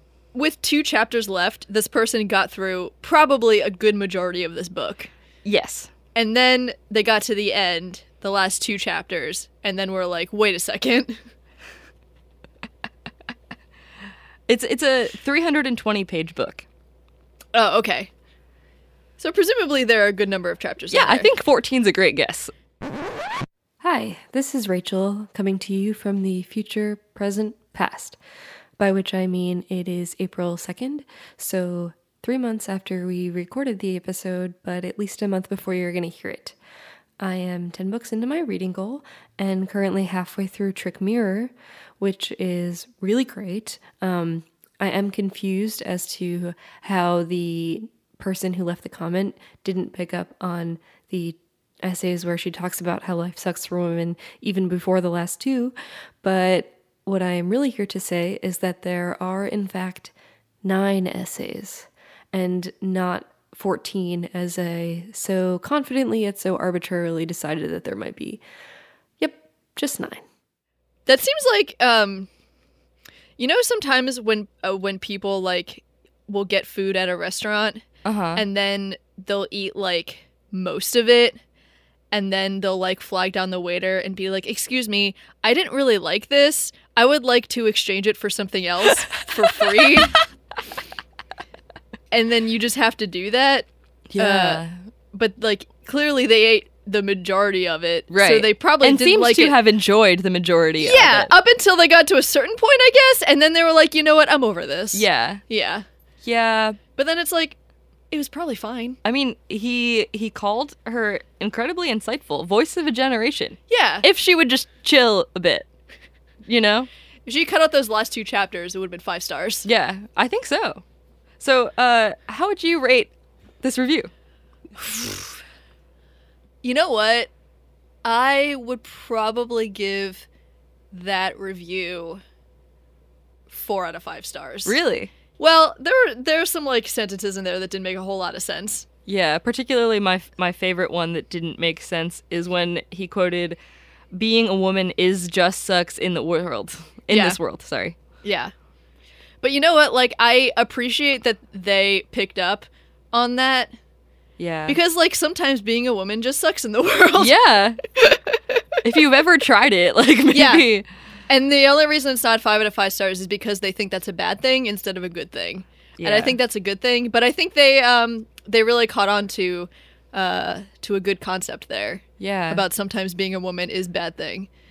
with two chapters left, this person got through probably a good majority of this book, Yes. and then they got to the end, the last two chapters, and then we're like, wait a second. It's it's a 320 page book. Oh, okay. So presumably there are a good number of chapters. in Yeah, I there. think 14's a great guess. Hi, this is Rachel coming to you from the future, present, past, by which I mean it is April 2nd, so three months after we recorded the episode, but at least a month before you're going to hear it. I am 10 books into my reading goal and currently halfway through Trick Mirror, which is really great. Um, I am confused as to how the person who left the comment didn't pick up on the essays where she talks about how life sucks for women even before the last two. But what I am really here to say is that there are, in fact, nine essays and not 14 as I so confidently yet so arbitrarily decided that there might be. Yep, just nine. That seems like um you know sometimes when uh, when people like will get food at a restaurant Uh-huh. and then they'll eat like most of it and then they'll like flag down the waiter and be like, "Excuse me, I didn't really like this. I would like to exchange it for something else for free." and then you just have to do that, yeah. but like clearly they ate the majority of it. So Right. they probably and didn't seems like to it have enjoyed the majority of yeah, oh, it. up until they got to a certain point, I guess, and then they were like, you know what, I'm over this. Yeah. Yeah. Yeah. But then it's like, it was probably fine. I mean, he he called her incredibly insightful, voice of a generation. Yeah. If she would just chill a bit, you know? If she cut out those last two chapters, it would have been five stars. Yeah, I think so. So, uh, how would you rate this review? You know what? I would probably give that review four out of five stars. Really? Well, there were there are some like sentences in there that didn't make a whole lot of sense. Yeah, particularly my my favorite one that didn't make sense is when he quoted, "Being a woman is just sucks in the world, in Yeah. this world." Sorry. Yeah. But you know what? Like I appreciate that they picked up on that Yeah. Because like sometimes being a woman just sucks in the world. yeah. if you've ever tried it, like maybe. Yeah. And the only reason it's not five out of five stars is because they think that's a bad thing instead of a good thing. And I Yeah. think that's a good thing. But I think they um they really caught on to uh to a good concept there Yeah. about sometimes being a woman is bad thing.